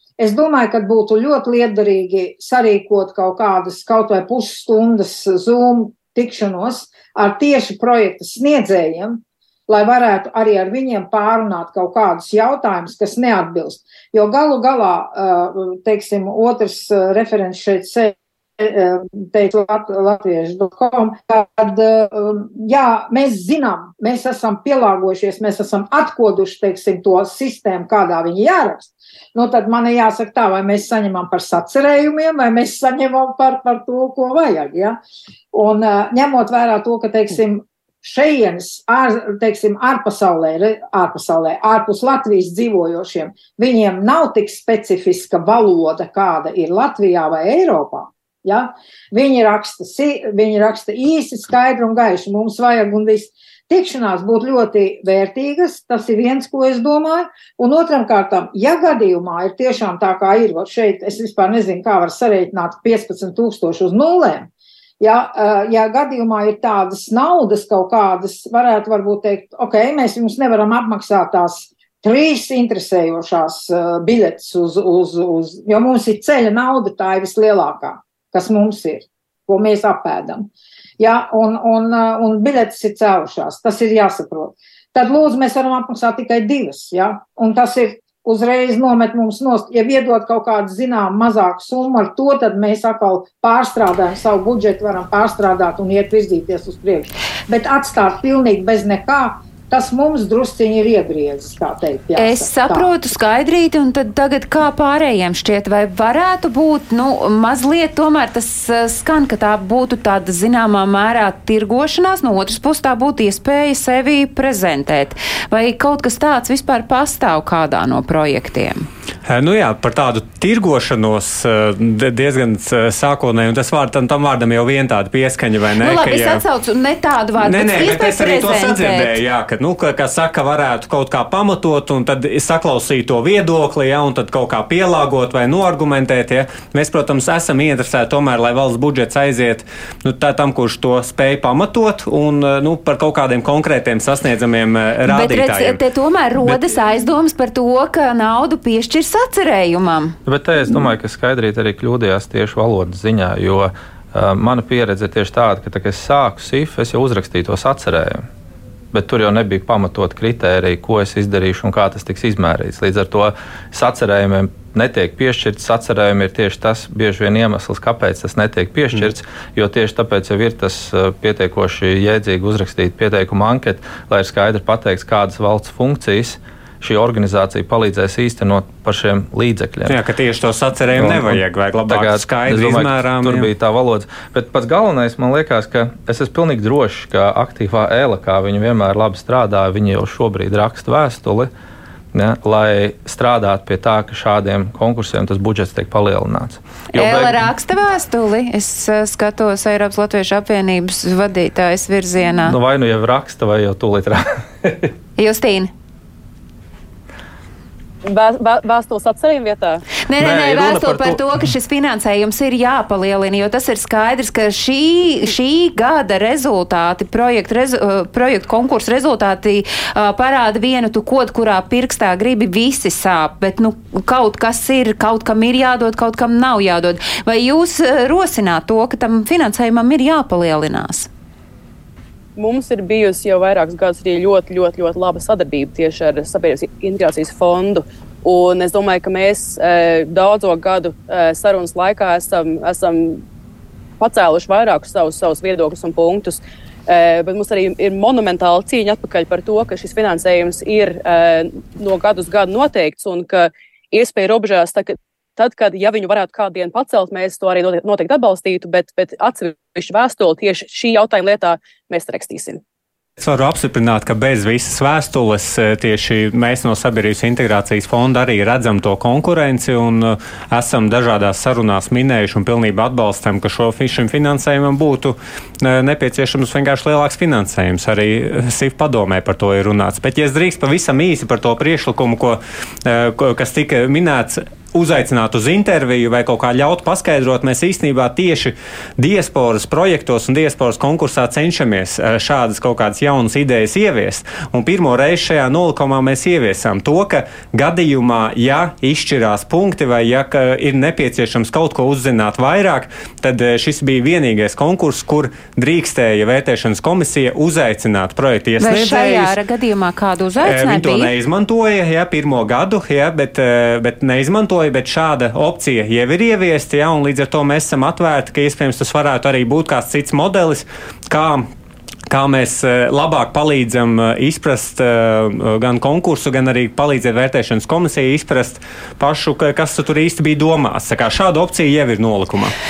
Es domāju, ka būtu ļoti liederīgi sarīkot kaut kādas, kaut vai pusstundas Zoom tikšanos ar tieši projekta sniedzējiem, lai varētu arī ar viņiem pārunāt kaut kādus jautājumus, kas neatbilst. Jo galu galā, teiksim, otrs referents šeit sēž teicu latviešu.com, kad jā, mēs zinām, mēs esam pielāgojušies, mēs esam atkoduši, teiksim, to sistēmu, kādā viņi jāraksta. Nu, tad man jāsaka tā, vai mēs saņemam par sacerējumiem, vai mēs saņemam par, par to, ko vajag. Ja? Un ņemot vērā to, ka, teiksim, šejienes, ār, teiksim, ārpasaulē, ārpasaulē, ārpus Latvijas dzīvojošiem, viņiem nav tik specifiska valoda, kāda ir Latvijā vai Eiropā. Ja? Viņi, raksta, viņi raksta īsi, skaidri un gaiši. Mums vajag un viss. Tikšanās būtu ļoti vērtīgas, tas ir viens, ko es domāju. Un otram kārtām, ja gadījumā ir tiešām tā, kā ir, šeit es vispār nezinu, kā var sareiķināt 15 tūkstoši uz nulēm, Ja, ja gadījumā ir tādas naudas kaut kādas, varētu varbūt teikt, ok, mēs jums nevaram apmaksāt tās trīs interesējošās biļetes uz, uz, uz, jo mums ir ceļa nauda, tā ir vislielākā, kas mums ir, ko mēs apēdam. Ja, un, un, un biļetes ir cēlušās, tas ir jāsaprot. Tad lūdzu, mēs varam apmaksāt tikai divas, ja, un tas ir uzreiz nomet mums nost. Ja iedod kaut kādu zinām mazāku summu ar to, tad mēs atkal pārstrādājam savu budžetu, varam pārstrādāt un iet virzīties uz priekšu. Bet atstāt pilnīgi bez nekā, tas mums drusciņi ir iegriezis, tā teikt. Jāsaka, es saprotu skaidrīti, un tad tagad kā pārējiem šķiet, vai varētu būt, nu, mazliet tomēr tas uh, skan, ka tā būtu tāda zināmā mērā tirgošanās, no otras puses tā būtu iespēja sevi prezentēt. Vai kaut kas tāds vispār pastāv kādā no projektiem? Eh, nu jā, par tādu tirgošanos eh, diezgan sākotnēji, un tas vārd, tam, tam vārdam jau vien tāda pieskaņa, vai ne? Nu, labi, ka, es atsaucu ne tādu vārdu, nē, nē, bet es arī prezentēt. to sadzirdēju, jā, ka, nu, ka, kā saka, varētu kaut kā pamatot un tad saklausīt to viedokli, ja, un tad kaut kā pielāgot vai noargumentēt, ja. Mēs, protams, esam ieinteresēti tomēr, lai valsts budžets aiziet, nu, tā tam, kurš to spēj pamatot un, nu, par kaut kādiem konkrētiem sasniedzamiem rādītājiem. Bet, redz, te tomēr rodas bet, aizdomas par to, ka naudu piešķirs atcerējumam. Bet te es domāju, ka skaidrīt arī kļūdījās tieši valodas ziņā, jo uh, mana pieredze ir tieši tāda, ka, tā, kad es sāku SIF, es jau uzrakstīju tos atcerējumus bet tur jau nebija pamatot kritēriju, ko es izdarīšu un kā tas tiks izmērīts. Līdz ar to sacerējumiem netiek piešķirts. Sacerējumi ir tieši tas bieži vien iemesls, kāpēc tas netiek piešķirts. Mm. Jo tieši tāpēc jau ir tas pietiekoši jēdzīgi uzrakstīt pieteikumu anketu, lai ir skaidri pateikts, kādas valsts funkcijas ir šī organizācija palīdzēs īstenot par šiem līdzekļiem. Jā, ka tieši to sacerējumu nevajag, vajag labāk skaidri izmērām. Tur jā. bija tā valoda. Bet pats galvenais, man liekas, ka es esmu pilnīgi drošs, ka aktīvā ēla, kā viņi vienmēr labi strādā, viņi jau šobrīd raksta vēstuli. Ne, lai strādātu pie tā, ka šādiem konkursiem tas budžets tiek palielināts. Ēla beig... raksta vēstuli. Es uh, skatos Eiropas Latviešu apvienības vadītājas virzienā. Nu, vai nu jau raksta, vai jau tūlīt raksta. Justīna. Vēstules atcerījuma vietā? Nē, nē, nē vēstule par to, ka šis finansējums ir jāpalielina, jo tas ir skaidrs, ka šī, šī gada rezultāti, projektu, rezu, uh, projektu konkursu rezultāti uh, parāda vienu tu kodu, kurā pirkstā gribi visi sāp, bet nu, kaut kas ir, kaut kam ir jādod, kaut kam nav jādod. Vai jūs uh, rosināt to, ka tam finansējumam ir jāpalielinās? Mums ir bijusi jau vairākus gadus arī ļoti, ļoti, ļoti laba sadarbība tieši ar Sabiedrības integrācijas fondu. Un es domāju, ka mēs e, daudzo gadu e, sarunas laikā esam, esam pacēluši vairākus savus, savus viedokļus un punktus. E, bet mums arī ir monumentāla cīņa atpakaļ par to, ka šis finansējums ir e, no gadu uz gadu noteikts un ka iespēja robežās, tā, tad, kad ja viņu varētu kādu dienu pacelt, mēs to arī noteikti atbalstītu, bet, bet atsevišķu vēstuli tieši šī jautājuma lietā mēs rakstīsim. Es varu apstiprināt, ka bez visas vēstules eh, tieši mēs no Sabiedrības integrācijas fonda arī redzam to konkurenci un eh, esam dažādās sarunās minējuši un pilnībā atbalstam, ka šo, šim finansējumam būtu eh, nepieciešams vienkārši lielāks finansējums. Arī SIF padomē par to ir runāts. Bet, ja es drīkst pavisam īsi par to priešlikumu, ko, kas tika minēts, uzaicināt uz interviju vai kaut kā ļaut paskaidrot, mēs īstenībā tieši diasporas projektos un diasporas konkursā cenšamies uh, šādas kaut kādas jaunas idejas ieviest. Un pirmo reizi šajā nolikumā mēs ieviesām to, ka gadījumā, ja izšķirās punkti vai ja ir nepieciešams kaut ko uzzināt vairāk, tad šis bija vienīgais konkurss, kur drīkstēja vērtēšanas komisija uzaicināt projektu iesniedzējus. Vai šajā gadījumā kādu uzaicinājumu? Viņi to neizmantoja, ja, pirmo gadu, ja, bet, bet neizmantoja, bet šāda opcija jau ir ieviesta, ja, un līdz ar to mēs esam atvērti, ka iespējams tas varētu arī būt kāds cits modelis, kā kā mēs eh, labāk palīdzam eh, izprast eh, gan konkursu, gan arī palīdzēt vērtēšanas komisijai izprast pašu, kas tur īsti bija domās. Tā kā šāda opcija jau ir nolikumā.